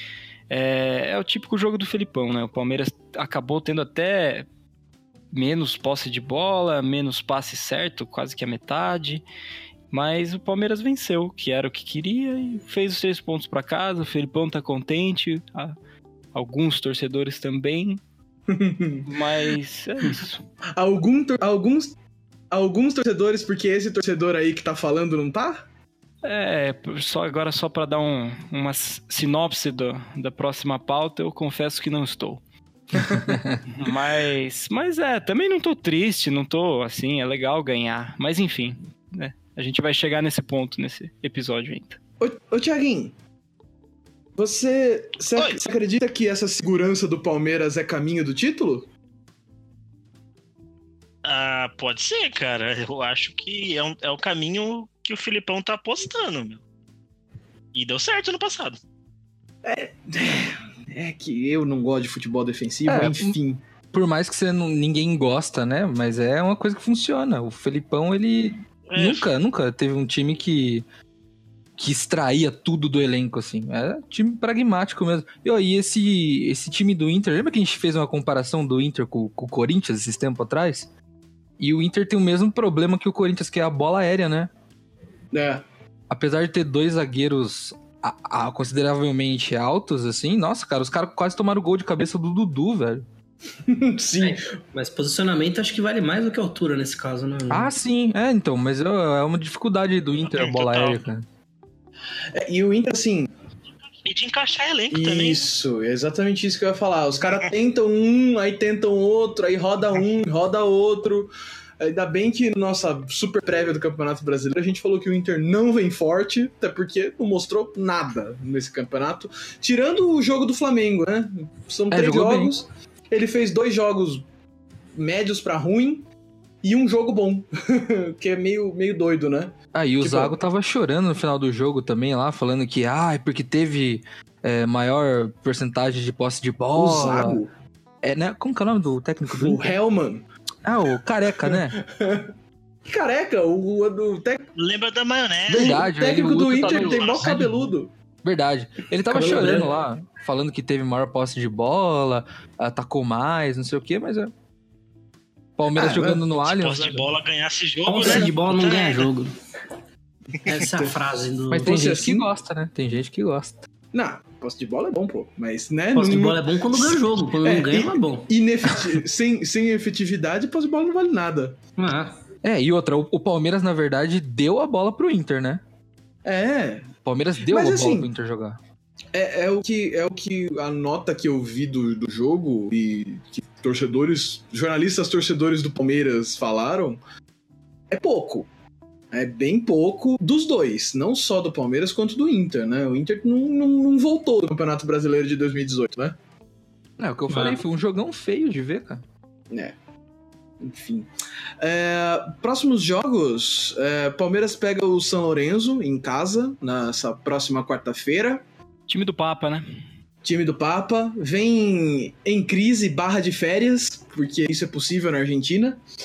É, é o típico jogo do Felipão, né? O Palmeiras acabou tendo até menos posse de bola, menos passe certo, quase que a metade. Mas o Palmeiras venceu, que era o que queria, e fez os três pontos pra casa. O Felipão tá contente, a- alguns torcedores também, mas é isso. Algum tor- alguns, alguns torcedores, porque esse torcedor aí que tá falando não tá? É, só agora só pra dar um- uma s- sinopse do- da próxima pauta, eu confesso que não estou. mas, mas é, também não tô triste, não tô assim, é legal ganhar. Mas enfim, né? A gente vai chegar nesse ponto nesse episódio ainda. Ô, ô Thiaguinho, você, você, ac- Oi. você acredita que essa segurança do Palmeiras é caminho do título? Ah, pode ser, cara. Eu acho que é, um- é o caminho que o Filipão tá apostando, meu. E deu certo no passado. É que eu não gosto de futebol defensivo, É, enfim. Por mais que você não- ninguém gosta, né? Mas é uma coisa que funciona. O Felipão, ele É, Nunca, nunca teve um time que que extraía tudo do elenco, assim. Era time pragmático mesmo. E, ó, e esse, esse time do Inter, lembra que a gente fez uma comparação do Inter com, com o Corinthians esses tempos atrás? E o Inter tem o mesmo problema que o Corinthians, que é a bola aérea, né? É. Apesar de ter dois zagueiros a- a- consideravelmente altos, assim, nossa, cara, os caras quase tomaram o gol de cabeça do Dudu, velho. Sim. Mas posicionamento acho que vale mais do que altura nesse caso, né? Ah, sim, é, então, mas é é uma dificuldade do Inter a bola Total. aérea, cara. É, E o Inter, assim, E de encaixar elenco também. né? isso, é exatamente isso que eu ia falar. Os caras tentam um, aí tentam outro, aí roda um, roda outro. Ainda bem que na nossa super prévia do Campeonato Brasileiro a gente falou que o Inter não vem forte, até porque não mostrou nada nesse campeonato. Tirando o jogo do Flamengo, né? São É, três jogou bem. jogos. Ele fez dois jogos médios pra ruim e um jogo bom, que é meio, meio doido, né? Ah, e o Tipo- Zago tava chorando no final do jogo também lá, falando que, ah, é porque teve é, maior porcentagem de posse de bola. o Zago, É, né? Como que é o nome do técnico do o Inter? Hellman, Ah, o Careca, né? Careca, o, o, o técnico, Lembra da maionese. Verdade, o velho, técnico o do Uta tá Inter no- tem né? mó Red Bull. cabeludo. Verdade. Ele tava Cabelo chorando branco. lá, falando que teve maior posse de bola, atacou mais, não sei o quê, mas é... Palmeiras Ah, jogando no Se Allianz. né? posse de bola ganhasse jogo, Posse né? de bola não Puta ganha merda. jogo. Essa é a frase do. Mas tem Fosse gente que assim- gosta, né? Tem gente que gosta. Não, posse de bola é bom, pô. Mas, né? Posse de não- bola é bom quando ganha o jogo. Quando É, não ganha, e- não é bom. inefeti- sem, sem efetividade, posse de bola não vale nada. Ah, É, e outra, o, o Palmeiras, na verdade, deu a bola pro Inter, né? É, O Palmeiras deu Mas a bola assim, pro Inter jogar. é, é o que é o que a nota que eu vi do, do jogo e que torcedores, jornalistas torcedores do Palmeiras falaram é pouco. É bem pouco dos dois, não só do Palmeiras quanto do Inter, né? O Inter não, não, não voltou do Campeonato Brasileiro de 2018, né? É, o que eu falei, foi um jogão feio de ver, cara. Enfim. É, próximos jogos: é, Palmeiras pega o São Lourenço em casa nessa próxima quarta-feira. Time do Papa, né? Time do Papa vem em crise barra de férias, porque isso é possível na Argentina.